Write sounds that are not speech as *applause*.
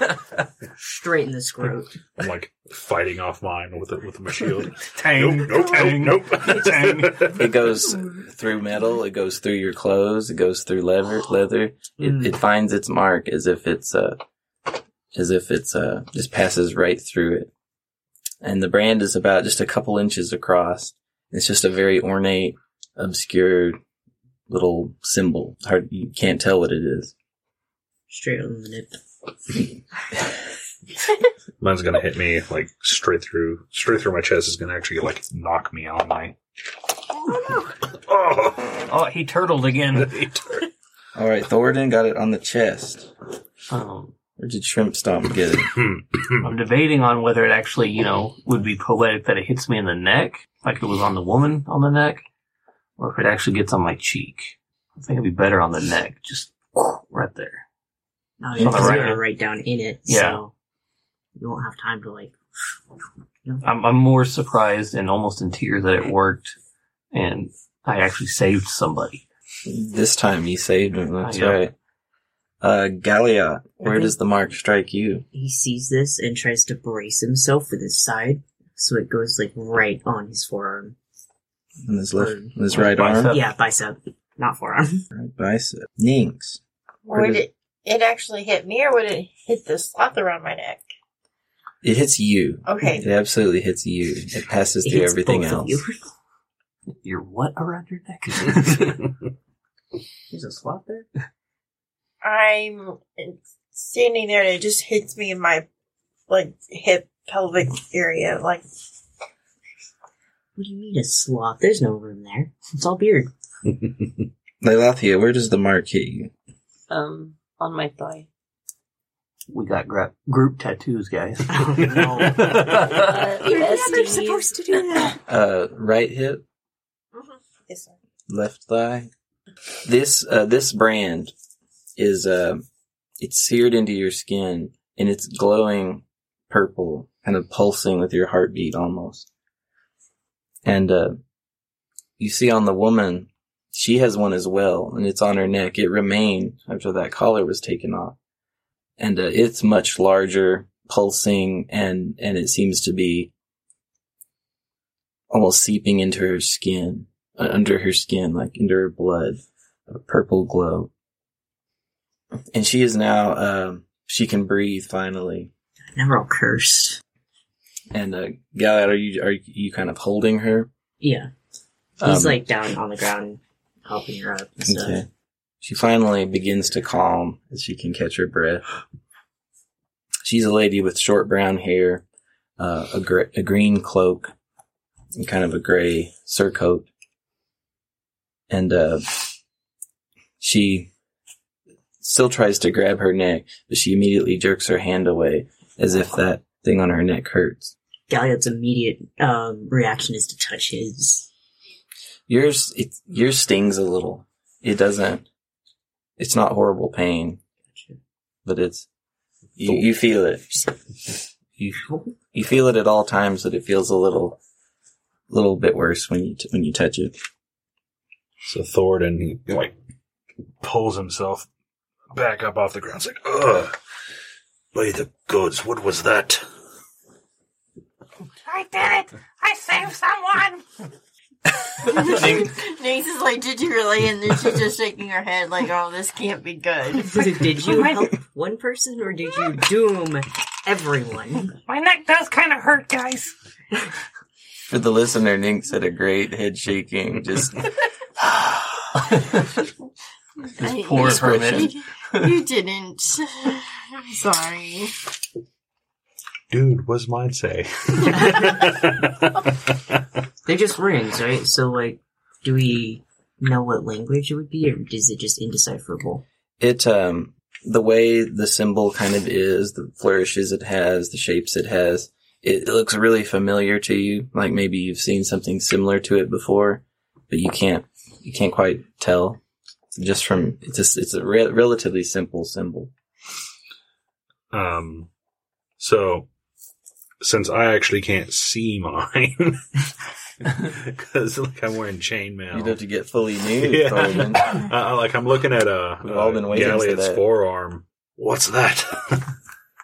Straight in the scrot. I'm like fighting off mine with a, with my shield. *laughs* Tang. nope, nope, *laughs* Tang. nope, nope. It goes through metal. It goes through your clothes. It goes through leather. Leather. It, Mm. it finds its mark as if it's uh, as if it's uh, just passes right through it. And the brand is about just a couple inches across. It's just a very ornate, obscure little symbol. Hard, you can't tell what it is. Straight on the nip. *laughs* Mine's gonna hit me like straight through, straight through my chest. Is gonna actually like knock me on my. *laughs* Oh, *laughs* Oh, he turtled again. All right, Thoradin got it on the chest. Um, Where did Shrimp Stomp get it? I'm debating on whether it actually, you know, would be poetic that it hits me in the neck, like it was on the woman on the neck, or if it actually gets on my cheek. I think it'd be better on the neck, just right there. No, On you're the right. right. right down in it. Yeah. So you won't have time to like. I'm, I'm more surprised and almost in tears that it worked, and I actually saved somebody. *laughs* This time you saved him. That's Yep. right. Uh, Gallia, where Mhm. does the mark strike you? He sees this and tries to brace himself with his side, so it goes like right on his forearm. In his left, Um, in his right arm, Bicep. Yeah, bicep, not forearm. right bicep, Ninx. Where Would does- it, it actually hit me, or would it hit the sloth around my neck? It hits you. Okay. It absolutely hits you. It passes through It's everything both of else. you. Your what around your neck? *laughs* *laughs* There's a slot there. I'm standing there, and it just hits me in my, like, hip pelvic area. Like, What do you mean a slot? There's no room there. It's all beard. Leilathia, where does the mark hit you? Um, on my thigh. We got gra- group tattoos, guys. Oh, *laughs* no. Uh, besties. to do that. Uh, right hip, Yes, *laughs* sir. left thigh. This uh, this brand is uh, it's seared into your skin and it's glowing purple, kind of pulsing with your heartbeat almost. And uh, you see on the woman, she has one as well, and it's on her neck. It remained after that collar was taken off, and uh, it's much larger, pulsing, and and it seems to be almost seeping into her skin, uh, under her skin, like into her blood, a purple glow. And she is now, um, she can breathe finally. *laughs* Now we're all cursed. And uh, Galad, are you are you kind of holding her? Yeah. He's Um, like down on the ground helping her up and stuff. Okay. She finally begins to calm as she can catch her breath. She's a lady with short brown hair, uh, a, gr- a green cloak, and kind of a gray surcoat. And uh, she still tries to grab her neck, but she immediately jerks her hand away as if that thing on her neck hurts. Galliot's immediate um, reaction is to touch *laughs* his. Yours, it, yours stings a little. It doesn't. It's not horrible pain. but it's you, you feel it. You you feel it at all times, but it feels a little little bit worse when you t- when you touch it. So Thoradin he, like pulls himself back up off the ground. It's like, ugh. By the gods, what was that? I did it! I saved someone! Nace is like, did you really? And then she's just shaking her head like, oh, this can't be good. did you help one person or did you doom everyone? My neck does kind of hurt, guys. For the listener, Nink said a great head shaking. Just I- poor hermit. *laughs* You didn't. *laughs* I'm sorry. Dude, was *laughs* mine *laughs* say? They're just rings, right? So, like, do we know what language it would be or is it just indecipherable? it um the way the symbol kind of is, the flourishes it has, the shapes it has. It, it looks really familiar to you, like maybe you've seen something similar to it before, but you can't you can't quite tell. Just from it's just, it's a re- relatively simple symbol. Um, so since I actually can't see mine, *laughs* because like I'm wearing You'd have chainmail. to get fully nude, Yeah. Thorben. I, I, like I'm looking at uh, We've all been uh, waiting for Galliot's that. forearm. What's that?